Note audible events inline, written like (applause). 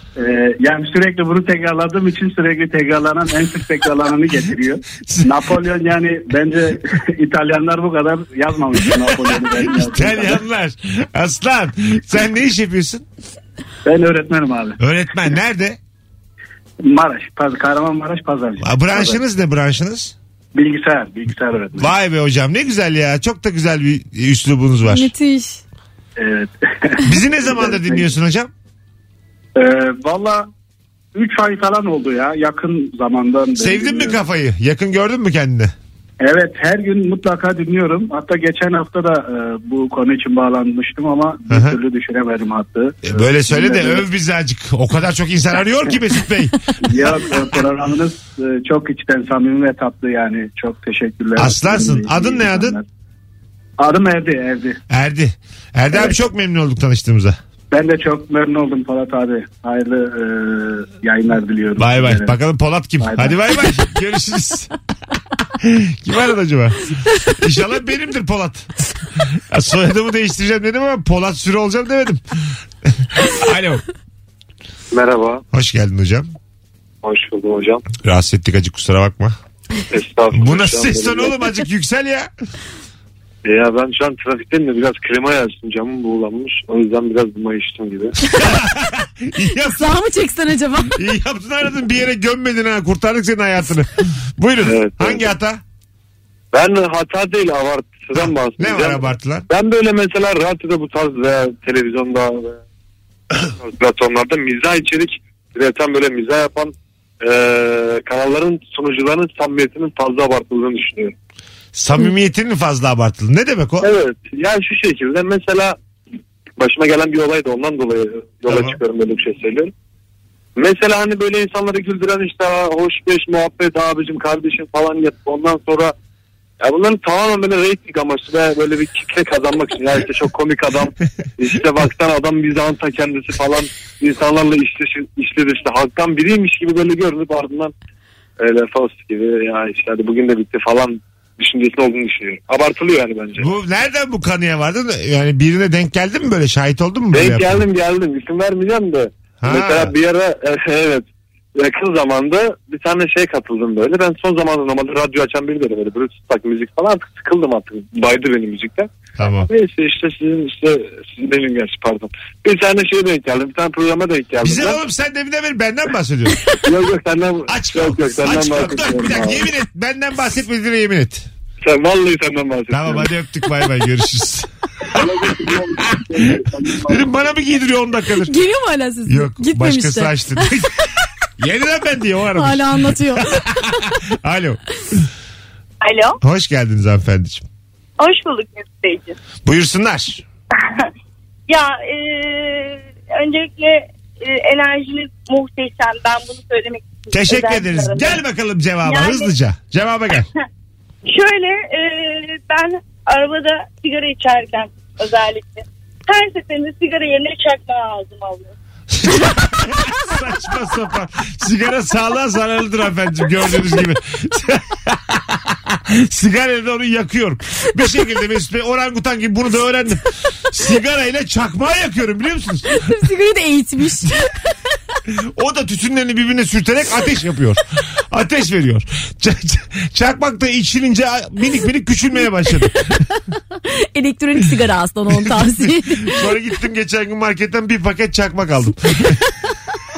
E, yani sürekli bunu tekrarladığım için sürekli tekrarlanan en sık tekrarlananı getiriyor. (laughs) Napolyon yani bence (laughs) İtalyanlar bu kadar yazmamış Napolyon'u. İtalyanlar. Aslan sen ne iş yapıyorsun? Ben öğretmenim abi. Öğretmen nerede? Maraş, Paz, Kahramanmaraş Pazarcı. Aa, Branşınız ne branşınız? Bilgisayar, bilgisayar öğretmeni. Vay be hocam ne güzel ya. Çok da güzel bir üslubunuz var. Müthiş. Evet. (laughs) Bizi ne zamandır dinliyorsun hocam? Ee, Valla 3 ay falan oldu ya yakın zamandan. beri Sevdin mi dinliyorum. kafayı? Yakın gördün mü kendini? Evet her gün mutlaka dinliyorum. Hatta geçen hafta da e, bu konu için bağlanmıştım ama bir hı. türlü düşüremedim hattı. E, Böyle söyle de öv bizi azıcık. O kadar çok insan arıyor ki Mesut Bey. (laughs) Ya e, programınız e, çok içten samimi ve tatlı yani. Çok teşekkürler. Aslansın. Adın ne adın? Adım Erdi Erdi. Erdi. Erdi abi Evet. çok memnun olduk tanıştığımıza. Ben de çok memnun oldum Polat abi. Hayırlı e, yayınlar diliyorum. Bay bay. Bakalım Polat kim? Bay bay. Hadi bay bay. (laughs) Görüşürüz. (laughs) kim aradı acaba? İnşallah benimdir Polat. Ya soyadımı değiştireceğim dedim ama Polat Sürü olacağım demedim. (laughs) Alo. Merhaba. Hoş geldin hocam. Hoş buldum hocam. Rahatsız ettik acık kusura bakma. Estağfurullah. Bu nasıl ses tonu oğlum acık yüksel ya. Ya ben şu an trafikteyim de biraz klima açtım camım buğulanmış. O yüzden biraz mayıştım gibi. (laughs) Yap- Sağ mı çeksen acaba? (laughs) iyi yaptın aradın bir yere gömmedin ha kurtardık senin hayatını. Buyurun Evet, hangi evet. hata? Ben hata değil abartıdan bahsedeceğim. Ne var abartılar? Ben böyle mesela radyoda bu tarz veya televizyonda veya (laughs) platformlarda mizah içerik üreten böyle mizah yapan eee, kanalların sunucularının samimiyetinin fazla abartıldığını düşünüyorum. Samimiyetinin fazla abartılı. Ne demek o? Evet. Yani şu şekilde mesela başıma gelen bir olay da ondan dolayı yola Tamam. çıkıyorum böyle bir şey söylüyorum. Mesela hani böyle insanları güldüren işte "Aa, hoş beş muhabbet abicim kardeşim falan yap. Ondan sonra ya bunların tamamen böyle reyting amaçlı ve böyle bir kitle kazanmak için. Ya işte çok komik adam. (laughs) işte baktan adam mizahın ta kendisi falan insanlarla işte işte işte halktan biriymiş gibi böyle görünüp ardından öyle fast gibi ya işte hadi bugün de bitti falan düşüncesi olduğunu düşünüyorum. Abartılıyor yani bence. Bu nereden bu kanıya vardın? Yani birine denk geldin mi böyle? Şahit oldun mu? böyle Denk yaptığına? geldim geldim. İsim vermeyeceğim de. Ha. Mesela bir ara (laughs) evet yakın zamanda bir tane şey katıldım böyle. Ben son zamanlarda normalde radyo açan biri dedim böyle. Böyle tutsak müzik falan artık sıkıldım artık. Baydı benim müzikten. Tamam. Neyse işte sizin işte sizin benim gerçi pardon. Bir tane şeye denk geldim. Bir tane programa denk geldim. Bize ben. oğlum sen deminden beri benden bahsediyorsun. (laughs) Yok yok senden. Aç yok yok senden Aç Dur bir dakika yemin et. Benden bahsetmediğine yemin et. Sen vallahi senden bahsediyorum. Tamam hadi öptük bay bay görüşürüz. (laughs) Dedim bana mı giydiriyor 10 dakikadır? Geliyor mu hala sesin? Yok Gitmemiş başkası de. açtı. (laughs) Yeniden ben diye o aramış. Hala anlatıyor. Alo. Alo. Hoş geldiniz hanımefendiciğim. Hoş bulduk Mesut Beyciğim. Buyursunlar. (laughs) Ya e, öncelikle e, enerjiniz muhteşem. Ben bunu söylemek istiyorum. Teşekkür Özel ederiz. Gel bakalım cevaba Yani- hızlıca. Cevaba gel. (laughs) Şöyle e, ben arabada sigara içerken özellikle her seferinde sigara yerine çakmağı ağzıma alıyorum. (laughs) Saçma sapan. Sigara sağlığa zararlıdır efendim gördüğünüz gibi. (laughs) Sigara ile onu yakıyorum. Bir şekilde Mesut Bey orangutan gibi bunu da öğrendim. Sigara ile çakmağı yakıyorum biliyor musunuz? (laughs) Sigarayı da eğitmiş. O da tütünlerini birbirine sürterek ateş yapıyor. Ateş veriyor. Ç- çakmak da içilince minik minik küçülmeye başladı. (laughs) Elektronik sigara aslında onu tavsiye. Sonra gittim geçen gün marketten bir paket çakmak aldım.